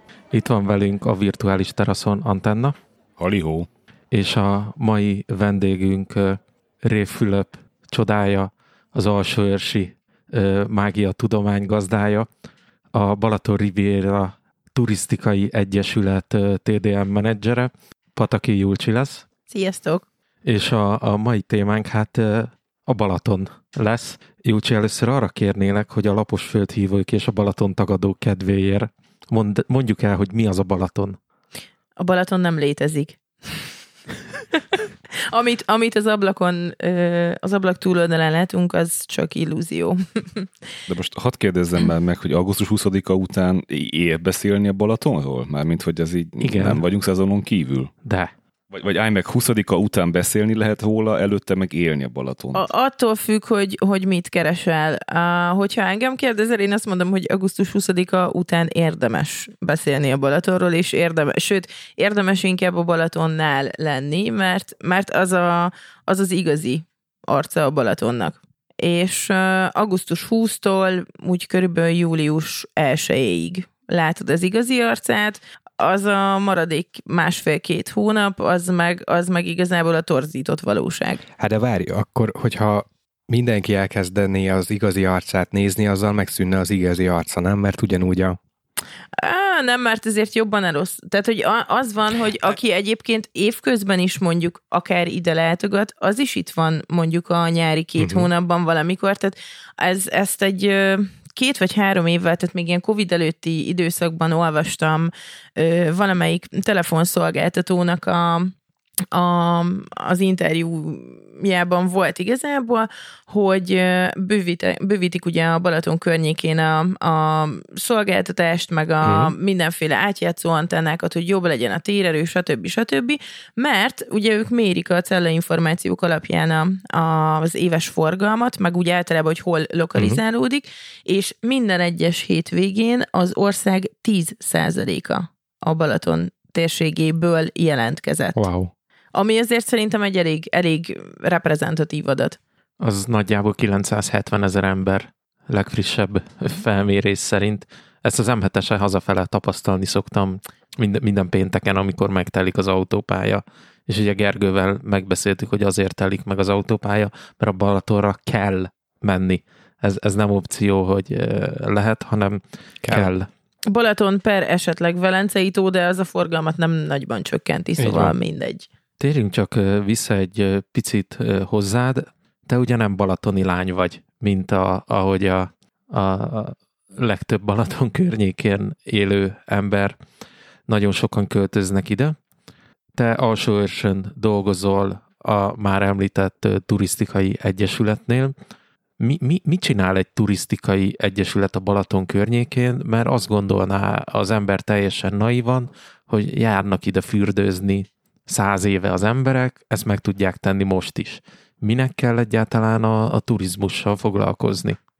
Itt van velünk a virtuális teraszon Antenna. Halihó! És a mai vendégünk Rév Fülöp csodája, az alsóörsi mágia tudomány gazdája, a Balaton Riviera Turisztikai Egyesület TDM menedzsere, Pataki Julcsi lesz. Sziasztok! És a, a mai témánk hát a Balaton lesz. Júcsi, először arra kérnélek, hogy a lapos földhívók és a Balaton tagadó kedvéért mond, mondjuk el, hogy mi az a Balaton. A Balaton nem létezik. amit, amit az ablakon, az ablak túloldalán látunk, az csak illúzió. De most hadd kérdezzem már meg, hogy augusztus 20-a után ér beszélni a Balatonról? Mármint, hogy ez így Igen. nem vagyunk szezonon kívül? De. Vagy, vagy állj meg 20-a után beszélni lehet róla, előtte meg élni a Balaton. A, attól függ, hogy, hogy mit keresel. Uh, hogyha engem kérdezel, én azt mondom, hogy augusztus 20-a után érdemes beszélni a Balatonról, és érdemes, sőt, érdemes inkább a Balatonnál lenni, mert, mert az, a, az az igazi arca a Balatonnak. És uh, augusztus 20-tól úgy körülbelül július 1-ig látod az igazi arcát, az a maradék másfél-két hónap, az meg, az meg igazából a torzított valóság. Hát de várj, akkor, hogyha mindenki elkezdené az igazi arcát nézni, azzal megszűnne az igazi arca, nem? Mert ugyanúgy a Á, nem, mert ezért jobban elosz. Tehát, hogy az van, hogy aki egyébként évközben is mondjuk akár ide látogat, az is itt van mondjuk a nyári két uh-huh. hónapban valamikor, tehát ez, ezt egy két vagy három évvel, tehát még ilyen Covid előtti időszakban olvastam ö, valamelyik telefonszolgáltatónak a a, az interjújában volt igazából, hogy bővíte, bővítik ugye a Balaton környékén a, a szolgáltatást, meg a hmm. mindenféle átjátszó antennákat, hogy jobb legyen a térerő, stb. stb. Mert ugye ők mérik a információk alapján a, a, az éves forgalmat, meg úgy általában, hogy hol lokalizálódik, hmm. és minden egyes hétvégén az ország 10%-a a Balaton térségéből jelentkezett. Wow. Ami azért szerintem egy elég, elég reprezentatív adat. Az nagyjából 970 ezer ember legfrissebb felmérés szerint. Ezt az m hazafele tapasztalni szoktam minden, minden pénteken, amikor megtelik az autópálya. És ugye Gergővel megbeszéltük, hogy azért telik meg az autópálya, mert a Balatonra kell menni. Ez, ez nem opció, hogy lehet, hanem kell. kell. Balaton per esetleg Velencei tó, de az a forgalmat nem nagyban csökkenti, szóval mindegy. Térjünk csak vissza egy picit hozzád. Te ugye nem balatoni lány vagy, mint a, ahogy a, a legtöbb Balaton környékén élő ember. Nagyon sokan költöznek ide. Te alsóörsön dolgozol a már említett turisztikai egyesületnél. Mi, mi, mit csinál egy turisztikai egyesület a Balaton környékén? Mert azt gondolná az ember teljesen naivan, hogy járnak ide fürdőzni, száz éve az emberek, ezt meg tudják tenni most is. Minek kell egyáltalán a, a turizmussal foglalkozni?